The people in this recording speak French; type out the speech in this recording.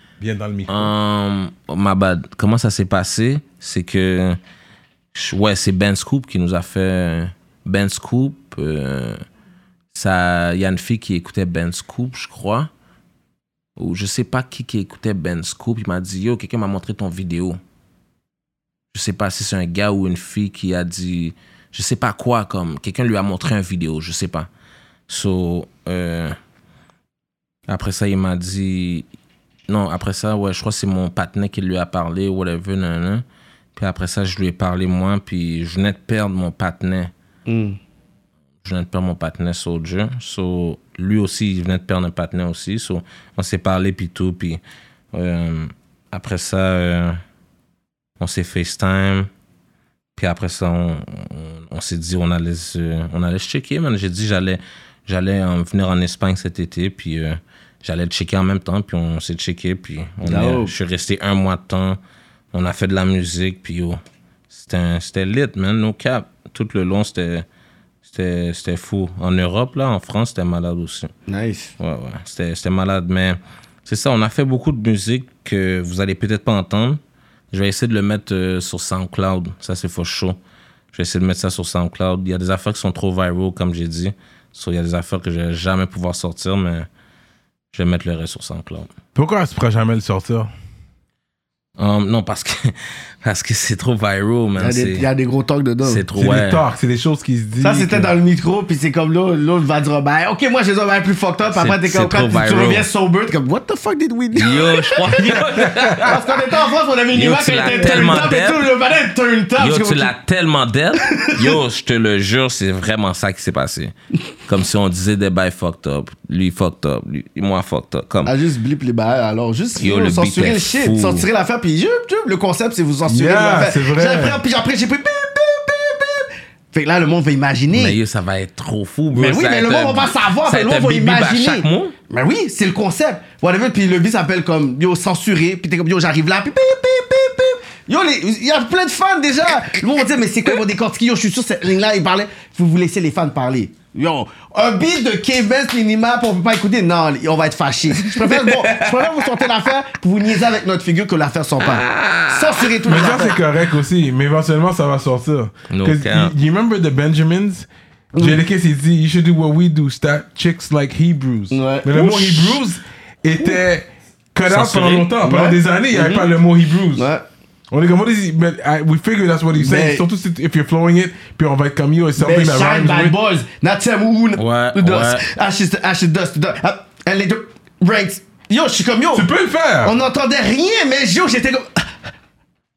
Bien dans le micro. Euh, oh, my bad. Comment ça s'est passé? C'est que. je- Ouais, c'est Ben Scoop qui nous a fait. Ben Scoop. euh, ça- Il y a une fille qui écoutait Ben Scoop, je crois. Ou je sais pas qui qui écoutait Ben Scoop. Il m'a dit Yo, quelqu'un m'a montré ton vidéo. Je sais pas si c'est un gars ou une fille qui a dit. Je sais pas quoi, comme. Quelqu'un lui a montré un vidéo, je sais pas. So. euh, après ça, il m'a dit. Non, après ça, ouais, je crois que c'est mon partenaire qui lui a parlé, whatever, nanana. Puis après ça, je lui ai parlé moi, puis je venais de perdre mon partenaire. Je venais de perdre mon partenaire sur Dieu. So, lui aussi, il venait de perdre un partenaire aussi. So, on s'est parlé, puis tout. Puis euh, après ça, euh, on s'est FaceTime. Puis après ça, on, on- on s'est dit, on allait, se- on allait se checker, man. J'ai dit, j'allais, j'allais euh, venir en Espagne cet été, puis euh, j'allais le checker en même temps, puis on s'est checké, puis on est- Dope. je suis resté un mois de temps. On a fait de la musique, puis yo, c'était un- c'était lit, man, no cap. Tout le long, c'était c'était- c'était fou. En Europe, là, en France, c'était malade aussi. Nice. Ouais, ouais. C'était c'était malade, mais c'est ça, on a fait beaucoup de musique que vous allez peut-être pas entendre. Je vais essayer de le mettre euh, sur SoundCloud. Ça, c'est faux chaud. Je vais essayer de mettre ça sur SoundCloud. Il y a des affaires qui sont trop viral, comme j'ai dit. So, il y a des affaires que je vais jamais pouvoir sortir, mais je vais mettre le reste sur SoundCloud. Pourquoi tu pourras jamais le sortir Hum, non, parce que parce que c'est trop viral, Il y man. a des- C'est il y, a des gros talks dedans. c'est trop. C'est ouais. des talks, c'est des choses qui se disent. Ça, c'était dans le micro, puis c'est comme l'autre, l'autre va dire, ben, ok, moi, j'ai dit, ben, plus fucked up. Après, C'est- t'es comme, c'est trop quand tu, tu viral. reviens sober, t'es comme, what the fuck did we do? Yo, je crois. Ah, Parce qu'on était en France, on avait une Yo, image tu qui l'as était turn tellement top et dead. tout, le matin, turn top. Yo, Ah, parce tu que- l'as tellement dead. Yo, je te le jure, c'est vraiment ça qui s'est passé. Comme si on disait des bails fucked up. Lui fucked up, lui, moi fucked up. Comme, Ah, juste blip les bails, alors juste Yo, yo, le censurer beat est le shit, fou. censurer l'affaire, puis yup, yup, le concept c'est vous censurer Yeah, l'affaire. c'est vrai. J'ai appris- Puis après j'ai pris bip, bip, bip, bip. Fait que là, le monde va imaginer. Mais yo, ça va être trop fou, bro. Mais oui, Ça va mais le être monde va un- pas savoir, ça mais le va monde être va un big bap à imaginer. chaque mot. Mais oui, c'est le concept. Whatever, puis le beat s'appelle comme yo censuré, puis t'es comme yo j'arrive là, puis pip pip pip pip. Yo, les- il y a plein de fans déjà. Le monde va dire mais c'est quoi vos décortiqués Yo, je suis sûr cette ligne là, il parlait. Vous vous laissez les fans parler. Yo, un beat de K-Best minimal pour on peut pas écouter. Non, on va être fâchés. Je préfère, bon, je préfère vous sortir l'affaire pour vous niaiser avec notre figure que l'affaire sans pas. Censurer tout le Mais ça, c'est monde. correct aussi. Mais éventuellement, ça va sortir. No Because cap. you, you remember the Benjamins? JDK s'est dit, you should do what we do, stat chicks like Hebrews. Ouais. Mais le Ouh. mot Hebrews était cut out pendant Censuré. longtemps. Pendant Ouais. des années, il n'y avait pas le mot Hebrews. Ouais. On est comme, what is he? But I- we figure that's what he's saying. Mais- Surtout si, if you're flowing it, puis on va être comme, yo, it's something Ben, that Shine rhymes Bad with. Boys, Natia Moon, Ouais, Who Dust, ouais. Ashes to Ashes, Dust to Dust, ah, and les deux, Ranks. Yo, je suis comme yo. Tu peux le faire! On n'entendait rien, mais yo, j'étais comme.